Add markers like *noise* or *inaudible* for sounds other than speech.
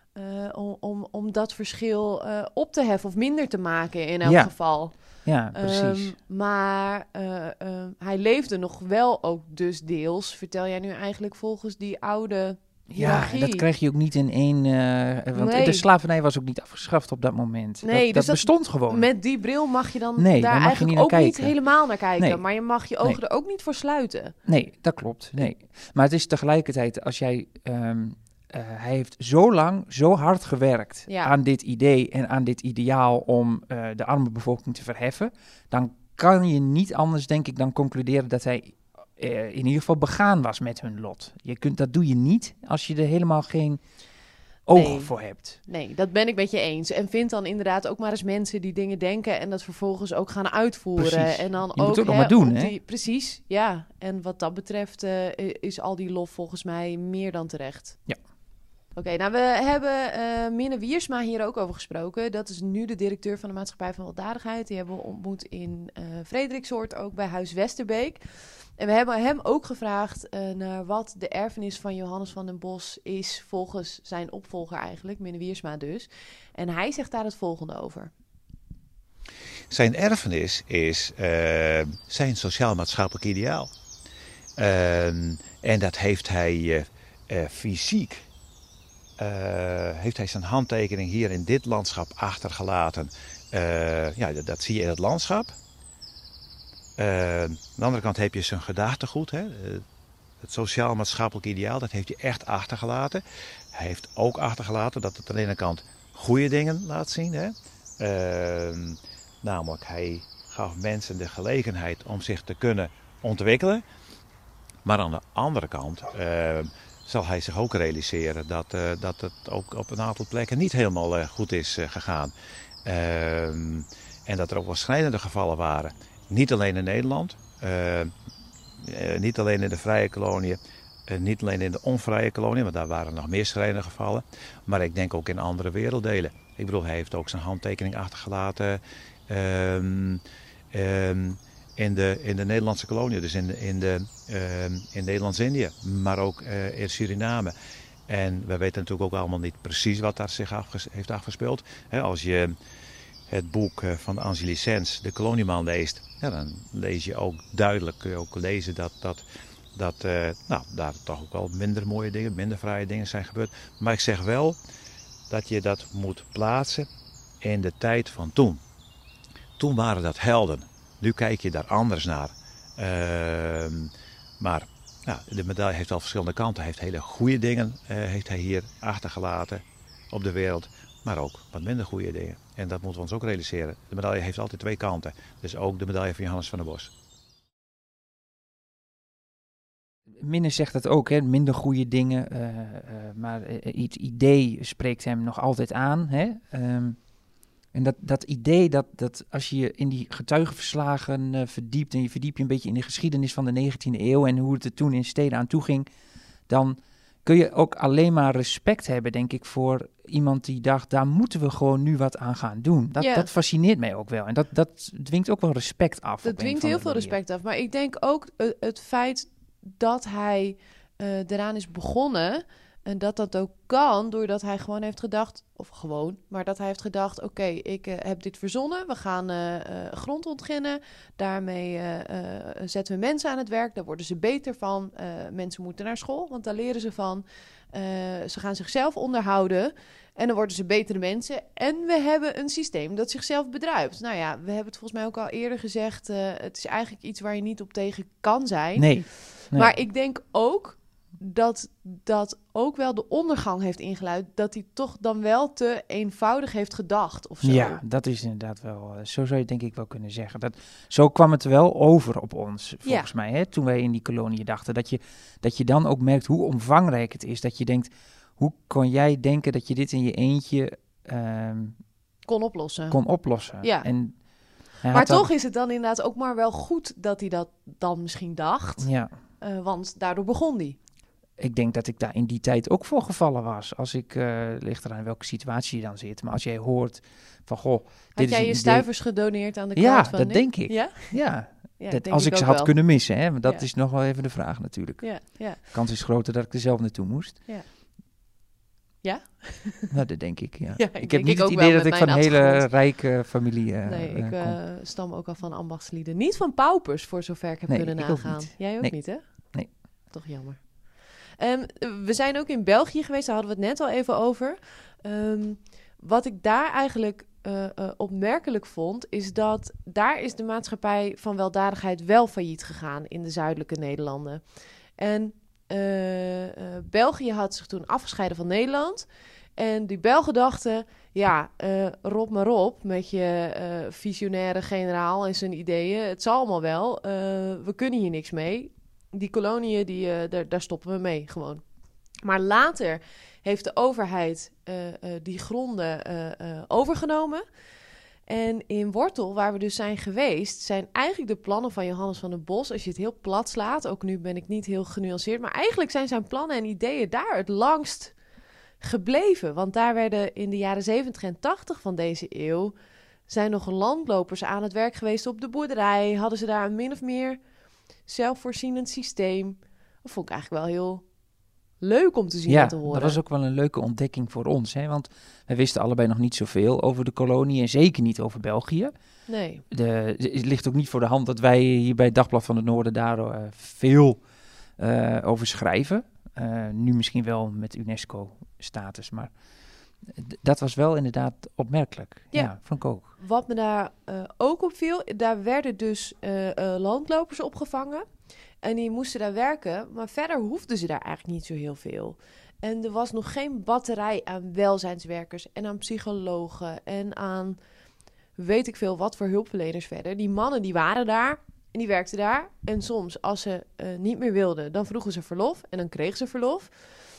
om, om, om dat verschil op te heffen of minder te maken in elk Ja, geval. Ja, precies. Ehm, maar eh, eh, hij leefde nog wel ook dus deels, vertel jij nu eigenlijk volgens die oude Ja, dat krijg je ook niet in één. eh, want Nee. de slavernij was ook niet afgeschaft op dat moment. Nee, dat, dus dat dat- bestond gewoon. Met die bril mag je dan Nee, daar eigenlijk niet ook niet helemaal naar kijken. Nee. Maar je mag je ogen er ook niet voor sluiten. Nee, dat klopt. Nee. Maar het is tegelijkertijd, als jij. ehm, eh, hij heeft zo lang, zo hard gewerkt Ja. aan dit idee en aan dit ideaal om eh, de arme bevolking te verheffen. Dan kan je niet anders, denk ik, dan concluderen dat hij eh, in ieder geval begaan was met hun lot. Je kunt, dat doe je niet als je er helemaal geen oog Nee. voor hebt. Nee, dat ben ik met je eens. En vind dan inderdaad ook maar eens mensen die dingen denken en dat vervolgens ook gaan uitvoeren. Precies. En dan Je ook, moet het ook hè, maar doen, hè? die- precies, ja. En wat dat betreft is al die lof volgens mij meer dan terecht. Ja. Oké, nou we hebben eh Minne Wiersma hier ook over gesproken. Dat is nu de directeur van de Maatschappij van Weldadigheid. Die hebben we ontmoet in Frederiksoord, ook bij Huis Westerbeek. En we hebben hem ook gevraagd eh, naar wat de erfenis van Johannes van den Bos is volgens zijn opvolger eigenlijk, Minne Wiersma dus. En hij zegt daar het volgende over. Zijn erfenis is zijn sociaal-maatschappelijk ideaal. Ehm, en dat heeft hij fysiek heeft hij zijn handtekening hier in dit landschap achtergelaten. Eh, ja, dat, zie je in het landschap. Eh, aan de andere kant heb je zijn gedachtegoed. Hè? Eh, het sociaal-maatschappelijk ideaal, dat heeft hij echt achtergelaten. Hij heeft ook achtergelaten dat het aan de ene kant goede dingen laat zien. Hè? Ehm, namelijk, hij gaf mensen de gelegenheid om zich te kunnen ontwikkelen. Maar aan de andere kant ehm, zal hij zich ook realiseren dat, eh, dat het ook op een aantal plekken niet helemaal eh, goed is eh, gegaan. Ehm, en dat er ook wel schrijnende gevallen waren. Niet alleen in Nederland, niet alleen in de vrije koloniën, niet alleen in de onvrije koloniën, want daar waren nog meer schrijnende gevallen. Maar ik denk ook in andere werelddelen. Ik bedoel, hij heeft ook zijn handtekening achtergelaten ehm, ehm, in, de, in de Nederlandse koloniën, dus in, in, de, ehm, in Nederlands-Indië, maar ook eh, in Suriname. En we weten natuurlijk ook allemaal niet precies wat daar zich heeft afgespeeld. Als je het boek eh, van Angeli Sens, De Koloniemaal, leest, dan lees je ook duidelijk, kun je ook lezen dat, dat, dat eh, nou, daar toch ook wel minder mooie dingen, minder fraaie dingen zijn gebeurd. Maar ik zeg wel dat je dat moet plaatsen in de tijd van toen. Toen waren dat helden. Nu kijk je daar anders naar. Ehm, maar de medaille heeft al verschillende kanten. Hij heeft hele goede dingen eh, heeft hij hier achtergelaten op de wereld. Maar ook wat minder goede dingen. En dat moeten we ons ook realiseren. De medaille heeft altijd twee kanten. Dus ook de medaille van Johannes van der Bos. Minne zegt het ook, hè, minder goede dingen, eh, eh, maar het idee spreekt hem nog altijd aan. Hè? Ehm, en dat, dat idee dat, dat als je je in die getuigenverslagen eh, verdiept en je verdiept je een beetje in de geschiedenis van de 19e eeuw en hoe het er toen in steden aan toe ging, dan kun je ook alleen maar respect hebben, denk ik, voor iemand die dacht, daar moeten we gewoon nu wat aan gaan doen. Dat, Ja. dat fascineert mij ook wel. En dat, dat dwingt ook wel respect af. Dat dwingt heel veel manier. respect af. Maar ik denk ook eh, het feit dat hij eh, eraan is begonnen. En dat dat ook kan doordat hij gewoon heeft gedacht, of gewoon, maar dat hij heeft gedacht: oké, ik eh, heb dit verzonnen. We gaan eh, eh, grond ontginnen. Daarmee zetten we mensen aan het werk. Daar worden ze beter van. Mensen moeten naar school, want daar leren ze van. Ze gaan zichzelf onderhouden. En dan worden ze betere mensen. En we hebben een systeem dat zichzelf bedruipt. Nou ja, we hebben het volgens mij ook al eerder gezegd. het is eigenlijk iets waar je niet op tegen kan zijn. Nee. nee. Maar ik denk ook dat dat ook wel de ondergang heeft ingeluid. Dat hij toch dan wel te eenvoudig heeft gedacht of zo. Ja, dat is inderdaad wel. eh, Zo zou je denk ik wel kunnen zeggen. Dat, zo kwam het wel over op ons, volgens mij. Hè, toen wij in die kolonie dachten. Dat je, dat je dan ook merkt hoe omvangrijk het is. Dat je denkt, hoe kon jij denken dat je dit in je eentje ehm, Kon oplossen. kon oplossen? Ja. En maar dan- toch is het dan inderdaad ook maar wel goed dat hij dat dan misschien dacht. Ja, eh, want daardoor begon hij. Ik denk dat ik daar in die tijd ook voor gevallen was. Als ik, eh ligt eraan in welke situatie je dan zit. Maar als jij hoort van, goh, dit Had is jij je idee- stuivers gedoneerd aan de Ja, dat denk ik. Ja? Ja, ja dat, als ik, ze had wel. kunnen missen. Hè, dat Ja. is nog wel even de vraag natuurlijk. Ja, ja. De kans is groter dat ik er zelf naartoe moest. Ja. Ja? *laughs* Nou, dat denk ik, ja. *laughs* Ja, ik heb niet ik het idee dat ik van een hele rijke familie eh Nee, ik eh, stam ook al van ambachtslieden. Niet van paupers, voor zover ik heb Nee, kunnen nagaan. Jij ook Nee. niet, hè? Nee. Toch jammer. Ehm, we zijn ook in België geweest, daar hadden we het net al even over. Ehm, wat ik daar eigenlijk eh, eh, opmerkelijk vond, is dat daar is de maatschappij van weldadigheid wel failliet gegaan in de zuidelijke Nederlanden. En eh, België had zich toen afgescheiden van Nederland. En die Belgen dachten, ja, eh rob maar op met je visionaire generaal en zijn ideeën. Het zal allemaal wel. We kunnen hier niks mee. Die koloniën, die, eh, daar, daar stoppen we mee gewoon. Maar later heeft de overheid eh, eh, die gronden overgenomen. En in Wortel, waar we dus zijn geweest, zijn eigenlijk de plannen van Johannes van den Bos, als je het heel plat slaat, ook nu ben ik niet heel genuanceerd, maar eigenlijk zijn zijn plannen en ideeën daar het langst gebleven. Want daar werden in de jaren 70 en 80 van deze eeuw zijn nog landlopers aan het werk geweest op de boerderij. Hadden ze daar min of meer zelfvoorzienend systeem. Dat vond ik eigenlijk wel heel leuk om te zien ja, en te horen. dat was ook wel een leuke ontdekking voor ons. Hè? Want we wisten allebei nog niet zoveel over de kolonie en zeker niet over België. Nee, De, het ligt ook niet voor de hand dat wij hier bij het Dagblad van het Noorden daar eh, veel eh, over schrijven. Eh, nu misschien wel met UNESCO-status, maar dat was wel inderdaad opmerkelijk. Ja, Ja. vond ik ook. Wat me daar eh, ook opviel, daar werden dus eh, eh, landlopers opgevangen. En die moesten daar werken, maar verder hoefden ze daar eigenlijk niet zo heel veel. En er was nog geen batterij aan welzijnswerkers en aan psychologen en aan weet ik veel wat voor hulpverleners verder. Die mannen die waren daar en die werkten daar. En soms als ze niet meer wilden, dan vroegen ze verlof en dan kregen ze verlof.